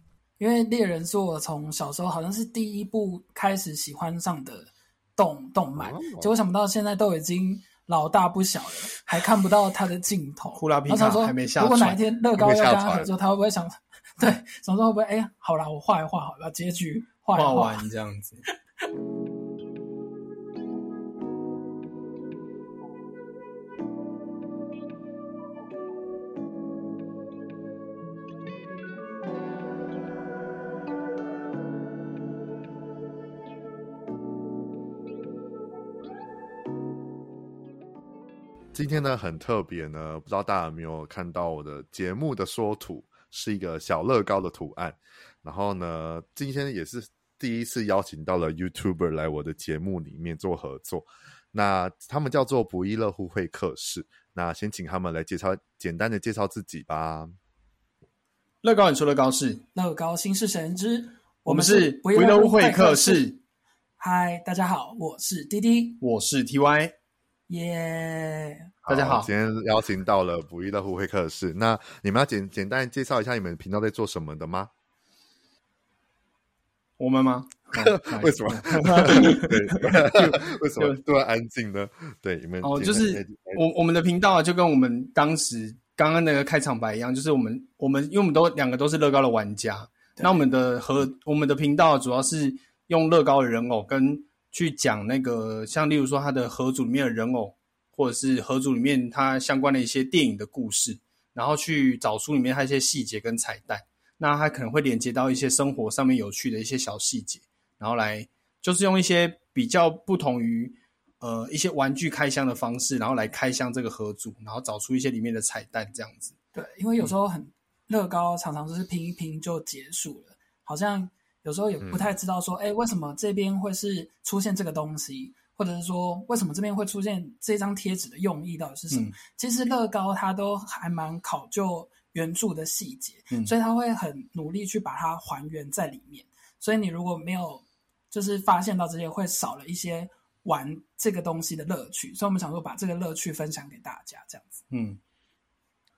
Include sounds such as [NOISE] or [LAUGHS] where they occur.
因为猎人是我从小时候好像是第一部开始喜欢上的动动漫，哦结果想不到现在都已经老大不小了，还看不到它的尽头。呼啦皮卡然后想说还没下如果哪船一天乐高还要跟没下他合船作，他会不会想， [LAUGHS] 对，想说会不会哎呀，好啦，我画一画好了，把结局画一画画。完这样子。今天呢很特别呢，不知道大家有没有看到我的节目的缩图是一个小乐高的图案。然后呢，今天也是第一次邀请到了 YouTuber 来我的节目里面做合作。那他们叫做不亦乐乎会客室。那先请他们来介绍，简单的介绍自己吧。乐高，你说乐高是？乐高新式神之，我们是不亦乐乎会客客室，，嗨，大家好，我是滴滴，我是 TY。耶、大家好今天邀请到了不亦乐乎会客室。那你们要简简单地介绍一下你们频道在做什么的吗？我 [LAUGHS] 们吗？哦为什么？ [LAUGHS] [LAUGHS] 对， [LAUGHS] 为什么突然安静呢？对，你们哎哦，简单就是我我们的频道啊，就跟我们当时刚刚那个开场白一样，就是我们我们因为我们都两个都是乐高的玩家，对那我们的和我们的频道主要是用乐高的人偶跟去讲那个，像例如说它的合组里面的人偶，或者是合组里面它相关的一些电影的故事，然后去找出里面它一些细节跟彩蛋，那它可能会连接到一些生活上面有趣的一些小细节，然后来就是用一些比较不同于呃一些玩具开箱的方式，然后来开箱这个合组，然后找出一些里面的彩蛋这样子。对，因为有嗯时候很乐高常常就是拼一拼就结束了，好像有时候也不太嗯知道说，哎、为什么这边会是出现这个东西，或者是说为什么这边会出现这张贴纸的用意到底是什么？嗯其实乐高它都还蛮考究原著的细节，嗯所以它会很努力去把它还原在里面。所以你如果没有就是发现到这些，会少了一些玩这个东西的乐趣。所以我们想说把这个乐趣分享给大家，这样子。嗯，